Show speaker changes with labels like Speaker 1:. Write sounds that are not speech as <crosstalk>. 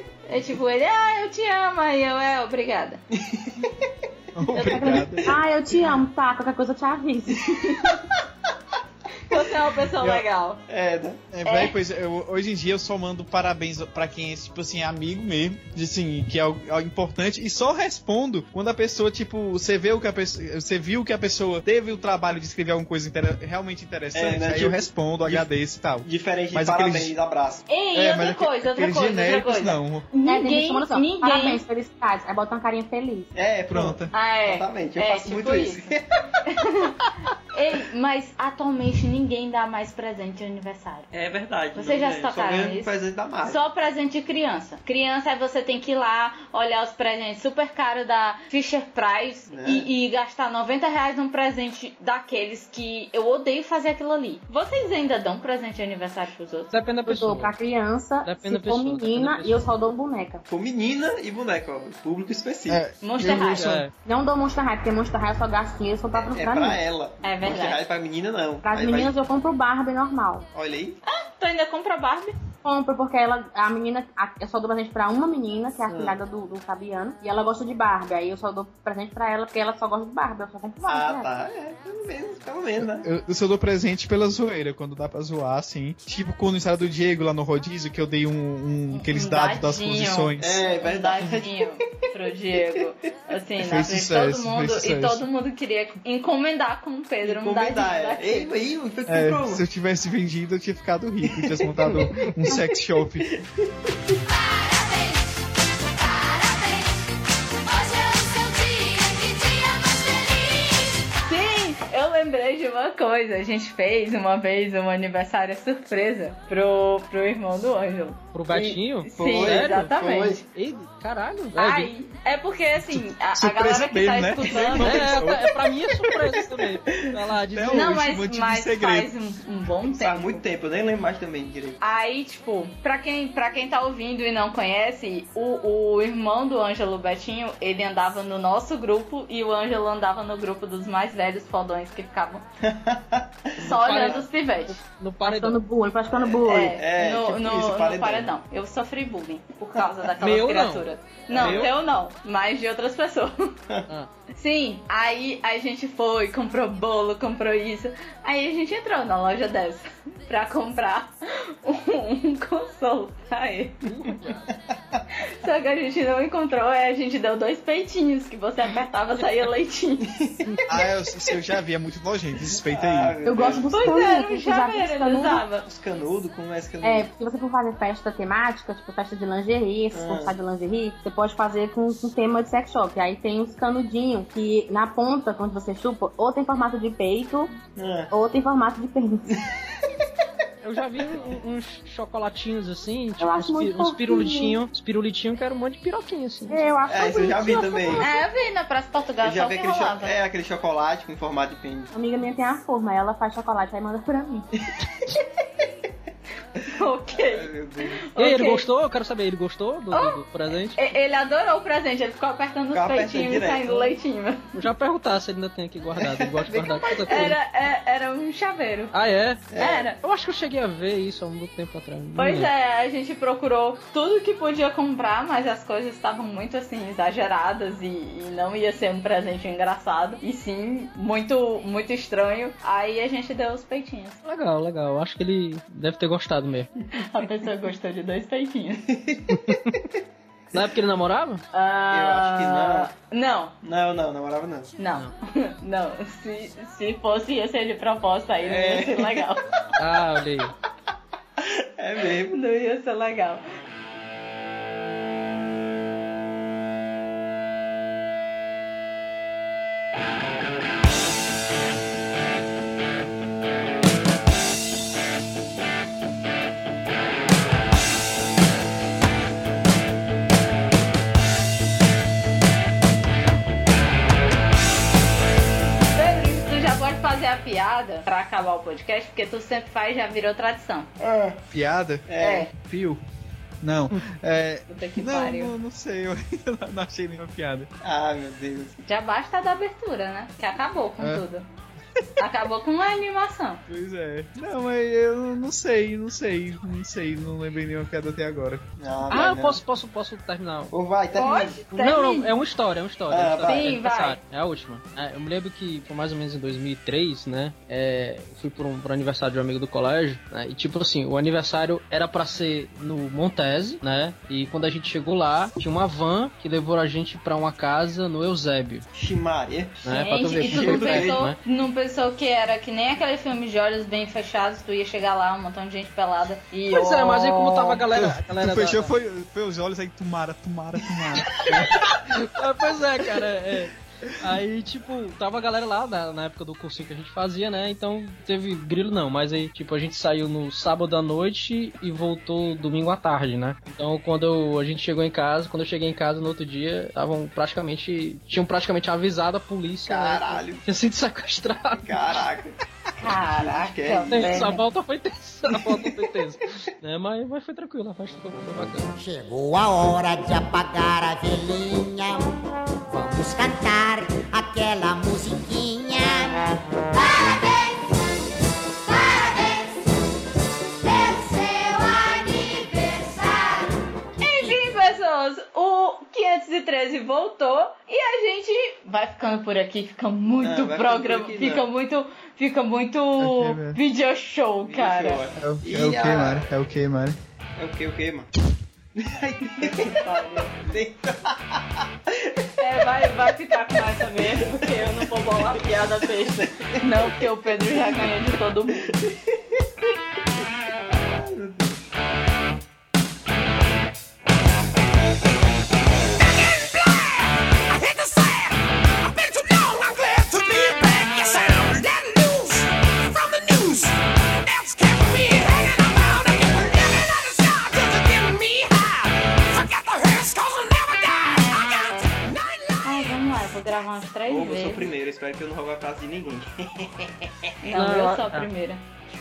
Speaker 1: É tipo, ele, ah, eu te amo, aí eu, é, obrigada.
Speaker 2: Obrigado.
Speaker 3: Ah, eu te amo, tá? Qualquer coisa eu te aviso.
Speaker 1: Você é uma pessoa
Speaker 2: <laughs> Eu-
Speaker 1: legal.
Speaker 4: É, né?
Speaker 2: É, véi, pois eu- hoje em dia eu só mando parabéns pra quem é, tipo assim, amigo mesmo, de, assim, que é algo, algo importante, e só respondo quando a pessoa, tipo, você vê o que a pessoa. Você viu que a pessoa teve o trabalho de escrever alguma coisa inter- realmente interessante,
Speaker 4: É, né,
Speaker 2: aí
Speaker 4: tipo-
Speaker 2: eu respondo, agradeço e tal.
Speaker 4: Diferente de
Speaker 2: Mas
Speaker 4: parabéns,
Speaker 2: aqueles-
Speaker 4: abraço.
Speaker 1: Ei,
Speaker 2: É, mas
Speaker 1: outra
Speaker 2: aque-
Speaker 1: coisa, outra
Speaker 2: aqueles
Speaker 1: coisa, outra
Speaker 2: genéricos,
Speaker 1: coisa.
Speaker 2: não.
Speaker 3: Ninguém,
Speaker 1: ninguém,
Speaker 3: Parabéns, felicidades. Aí bota uma carinha feliz.
Speaker 4: É, pronto.
Speaker 2: Pronto.
Speaker 1: Ah, é.
Speaker 4: Exatamente, eu
Speaker 1: É,
Speaker 4: faço
Speaker 1: tipo
Speaker 4: muito isso.
Speaker 1: Ei, mas atualmente ninguém dá mais presente de aniversário.
Speaker 4: É verdade.
Speaker 1: Vocês já se tocaram
Speaker 4: Só ganho
Speaker 1: nisso?
Speaker 4: presente da
Speaker 2: Ah.
Speaker 4: Mari.
Speaker 1: Só presente de criança. Criança aí você tem que ir lá olhar os presentes super caros da Fisher Price
Speaker 2: É.
Speaker 4: Né?
Speaker 1: e, e gastar 90 reais num presente daqueles que eu odeio fazer aquilo ali. Vocês ainda dão presente de aniversário pros outros?
Speaker 5: Depende da
Speaker 3: Eu dou
Speaker 5: é pessoa.
Speaker 3: pra criança,
Speaker 5: Depende
Speaker 3: se
Speaker 5: da
Speaker 3: for
Speaker 5: pessoa,
Speaker 3: menina,
Speaker 5: depende da
Speaker 3: e eu só dou boneca.
Speaker 4: Foi menina e boneca, ó. Público específico.
Speaker 2: É,
Speaker 1: Monster
Speaker 2: eu
Speaker 1: High.
Speaker 2: sou-
Speaker 5: É.
Speaker 3: Não dou Monster High, porque Monster High eu só gasto dinheiro, só pra, pra,
Speaker 4: É
Speaker 3: pra
Speaker 4: pra
Speaker 3: mim.
Speaker 4: ela.
Speaker 1: É verdade.
Speaker 4: Monster High pra menina, não.
Speaker 3: Para as
Speaker 4: Aí vai-
Speaker 3: meninas eu compro Barbie normal.
Speaker 4: Olha aí.
Speaker 1: Tu ainda compra Barbie?
Speaker 3: Compro porque ela, a menina, a- eu só dou presente pra uma menina, que é a filhada do, do Fabiano, e ela gosta de Barbie. Aí eu só dou presente pra ela porque ela só gosta de Barbie, eu só compro Barbie. né? pra
Speaker 4: Ah,
Speaker 3: ela.
Speaker 4: tá. É, pelo menos, pelo menos, né?
Speaker 2: Eu, eu só dou presente pela zoeira, quando dá pra zoar, assim. Tipo quando saiu do Diego lá no rodízio, que eu dei um, um- aqueles
Speaker 1: Um
Speaker 2: dados das
Speaker 1: dadinho.
Speaker 2: posições.
Speaker 4: É, verdade.
Speaker 1: dadinho pro Diego. Assim, na
Speaker 2: Fez
Speaker 1: frente de
Speaker 2: sucesso,
Speaker 1: todo mundo.
Speaker 2: fez
Speaker 1: E
Speaker 2: sucesso.
Speaker 1: todo mundo queria encomendar com o Pedro um dadinho
Speaker 4: Encomendar, é.
Speaker 1: daquele.
Speaker 4: Ei, aí, o que foi que
Speaker 2: É,
Speaker 1: tipo,
Speaker 4: comprou?
Speaker 2: se eu tivesse vendido, eu tinha ficado rico, eu tinha montado um sex shop.
Speaker 1: <laughs> Sim, eu lembrei de uma coisa. A gente fez uma vez um aniversário surpresa pro, pro irmão do Ângelo.
Speaker 5: Pro gatinho?
Speaker 1: E-
Speaker 5: Pô,
Speaker 1: Sim,
Speaker 5: sério?
Speaker 1: exatamente.
Speaker 5: Ei, caralho. É,
Speaker 1: Ai, é porque assim, a, a
Speaker 2: surpresa
Speaker 1: galera que tá
Speaker 2: dele, né?
Speaker 1: escutando.
Speaker 5: É, é, é, pra mim é surpresa também. Vai lá, diz
Speaker 2: Não,
Speaker 5: aí.
Speaker 1: Não,
Speaker 2: hoje,
Speaker 1: mas,
Speaker 2: vou te
Speaker 1: mas
Speaker 2: dizer
Speaker 1: faz um, um bom tempo.
Speaker 4: Faz muito tempo, eu nem lembro mais também direito.
Speaker 1: Aí, tipo, pra quem, pra quem tá ouvindo e não conhece, o, o irmão do Ângelo Betinho, ele andava no nosso grupo e o Ângelo andava no grupo dos mais velhos fodões que ficavam Só
Speaker 5: Parei-
Speaker 1: olhando os pivetes.
Speaker 5: No
Speaker 3: Praticando
Speaker 5: paredão.
Speaker 3: bullying, praticando bullying.
Speaker 1: É,
Speaker 4: É,
Speaker 1: no,
Speaker 4: tipo
Speaker 1: no,
Speaker 4: isso,
Speaker 1: no
Speaker 4: paredão.
Speaker 1: paredão. Eu sofri bullying por causa daquela
Speaker 5: Meu não.
Speaker 1: criatura. Não,
Speaker 5: Meu?
Speaker 1: eu não, mas de outras pessoas. <laughs> Sim, aí a gente foi, comprou bolo, comprou isso. Aí a gente entrou na loja dessa <laughs> pra comprar <laughs> um, um consolo pra ele. Só que a gente não encontrou, aí a gente deu dois peitinhos que você apertava saía leitinho.
Speaker 2: Ah, eu, eu já vi, é muito nojento, desrespeita
Speaker 4: Ah,
Speaker 2: aí.
Speaker 4: meu
Speaker 3: Eu
Speaker 4: Deus.
Speaker 3: gosto dos
Speaker 1: Pois é, era um
Speaker 3: canudos, já
Speaker 1: chaveiro,
Speaker 3: vi os
Speaker 1: ele
Speaker 3: canudos.
Speaker 1: usava.
Speaker 4: Os canudos, como é esse canudo?
Speaker 3: É, porque você for fazer festa temática, tipo festa de lingerie, se for
Speaker 4: Ah.
Speaker 3: de lingerie, você pode fazer com um tema de sex shop. Aí tem os canudinhos que na ponta, quando você chupa, ou tem formato de peito,
Speaker 4: Ah,
Speaker 3: ou tem formato de pênis.
Speaker 5: Eu já vi um- uns chocolatinhos assim, tipo
Speaker 3: acho
Speaker 5: uns, pi-
Speaker 3: muito
Speaker 5: uns
Speaker 3: fofinho.
Speaker 5: pirulitinhos. Uns pirulitinhos que era um monte de piroquinha, assim.
Speaker 3: Eu
Speaker 4: <laughs>
Speaker 3: acho
Speaker 4: É, isso eu já vi também.
Speaker 1: É, eu vi na Praça Portugal,
Speaker 4: Eu já
Speaker 1: só
Speaker 4: vi
Speaker 1: que
Speaker 4: aquele, cho-
Speaker 1: rolava.
Speaker 4: é, aquele chocolate com formato de pênis.
Speaker 3: A amiga minha tem a forma, ela faz chocolate, aí manda pra mim.
Speaker 4: Ai,
Speaker 1: Ok.
Speaker 4: meu Deus.
Speaker 5: E aí, ele
Speaker 1: Ok.
Speaker 5: gostou? Eu quero saber, ele gostou do,
Speaker 3: Ah!
Speaker 5: do presente?
Speaker 1: E- Ele adorou o presente, ele ficou apertando os
Speaker 4: Ficava apertando
Speaker 1: peitinhos e
Speaker 4: direto. né?
Speaker 1: saindo leitinho.
Speaker 5: Eu já perguntar se ele ainda tem aqui guardado. Ele gosta de guardar tanta coisa.
Speaker 1: Era, é- era um chaveiro.
Speaker 5: Ah, é?
Speaker 1: Era.
Speaker 5: Eu acho que eu cheguei a ver isso há muito tempo atrás. não
Speaker 1: Pois
Speaker 4: Uhum.
Speaker 5: lembro.
Speaker 1: é, a gente procurou tudo que podia comprar, mas as coisas estavam muito assim, exageradas e, e não ia ser um presente engraçado. E sim, muito, muito estranho. Aí a gente deu os peitinhos.
Speaker 5: Legal, legal. Acho que ele deve ter gostado mesmo.
Speaker 1: A pessoa gostou de dois peitinhos.
Speaker 5: Na época ele namorava?
Speaker 1: <laughs> Ah,
Speaker 4: acho
Speaker 1: Não,
Speaker 4: Não, não, namorava não.
Speaker 1: não. <laughs> Não. Se, se fosse, ia ser de proposta aí, não ia
Speaker 4: É.
Speaker 1: ser legal.
Speaker 5: Ah, olha aí.
Speaker 4: É mesmo.
Speaker 1: Não ia ser legal. Pedro, tu já pode fazer a piada pra acabar o podcast, porque tu sempre faz, já virou tradição.
Speaker 2: Piada?
Speaker 4: É.
Speaker 2: Pio? Não. É,
Speaker 1: Puta que
Speaker 2: não,
Speaker 1: pariu.
Speaker 2: não, não sei, eu ainda não achei nenhuma piada.
Speaker 4: Ah, meu Deus.
Speaker 1: Já basta da abertura, né? Que acabou com
Speaker 2: É.
Speaker 1: tudo. Acabou com a animação.
Speaker 2: Pois é. Não, mas eu não sei, não sei, não sei, não lembrei nenhuma piada até agora.
Speaker 4: Não,
Speaker 5: Ah,
Speaker 4: vai,
Speaker 5: eu
Speaker 4: não.
Speaker 5: posso, posso, posso terminar.
Speaker 4: Ou vai, termina.
Speaker 1: Pode?
Speaker 5: Não, não, é uma história, é uma história.
Speaker 4: Ah,
Speaker 5: é, uma história
Speaker 1: vai.
Speaker 5: de
Speaker 1: Sim, vai.
Speaker 5: aniversário. É a última. É, eu me lembro que foi mais ou menos em 2003, né? É, eu fui pro, pro aniversário de um amigo do colégio, né, E tipo assim, o aniversário era pra ser no Montese, né? E quando a gente chegou lá, tinha uma van que levou a gente pra uma casa no Eusébio,
Speaker 4: Ximaria.
Speaker 5: né? pra tu ver
Speaker 1: e
Speaker 5: como foi
Speaker 1: tu não
Speaker 4: tudo bem,
Speaker 5: perto,
Speaker 1: pensou,
Speaker 5: né?
Speaker 1: não pensou que era que nem aquele filme de olhos bem fechados, tu ia chegar lá, um montão de gente pelada e.
Speaker 5: Pois é, mas aí como tava a
Speaker 2: Tu,
Speaker 5: galera. A galera
Speaker 2: tu fechou,
Speaker 5: da-
Speaker 2: foi, foi os olhos aí, tomara, tomara, tomara.
Speaker 5: Ah, pois é, cara. é. Aí, tipo, tava a galera lá na, na época do cursinho que a gente fazia, né? Então teve grilo não, mas aí, tipo, a gente saiu no sábado à noite e voltou domingo à tarde, né? Então quando eu- a gente chegou em casa, quando eu cheguei em casa no outro dia, estavam praticamente. tinham praticamente avisado a polícia,
Speaker 4: Tá.
Speaker 5: né?
Speaker 4: Caralho.
Speaker 5: Tinha sido sequestrado. né?
Speaker 4: Caraca.
Speaker 1: Caraca,
Speaker 4: Que isso?
Speaker 1: velho.
Speaker 5: Essa volta foi <laughs> tensa, a volta foi tensa. né? mas, mas foi tranquilo, a festa foi, foi bacana.
Speaker 6: Chegou a hora de apagar a velhinha. Vamos cantar aquela musiquinha. Parabéns, parabéns pelo seu aniversário.
Speaker 1: Enfim, pessoas, o 513 voltou e a gente vai ficando por aqui, fica muito
Speaker 4: Não, vai ficando
Speaker 1: programa,
Speaker 4: por aqui,
Speaker 1: fica
Speaker 4: não.
Speaker 1: muito, fica muito
Speaker 2: Aqui
Speaker 5: né?
Speaker 2: mesmo.
Speaker 1: video show, cara.
Speaker 2: É o,
Speaker 4: é o quê, mano?
Speaker 2: É o que, mano?
Speaker 4: É o que, o que, <laughs> mano?
Speaker 1: É, vai, vai ficar com essa mesmo, porque eu não vou bolar piada besta. Não, porque o Pedro já ganhou de todo mundo.
Speaker 7: I hate to say it, I bet you know I'm glad to be back. Yes, I'm that news from the news. That's kept me hanging around and living on the side till they're getting me high. Forget the hurts 'cause I never die. I got nine lives.
Speaker 1: Ai, vamos lá, eu vou gravar umas três
Speaker 4: Bom, eu
Speaker 1: vezes.
Speaker 4: sou o primeiro, espero que eu não roube a casa de ninguém.
Speaker 1: Não,
Speaker 5: Não,
Speaker 1: eu
Speaker 5: ela-
Speaker 1: sou a
Speaker 5: tá.
Speaker 1: primeira.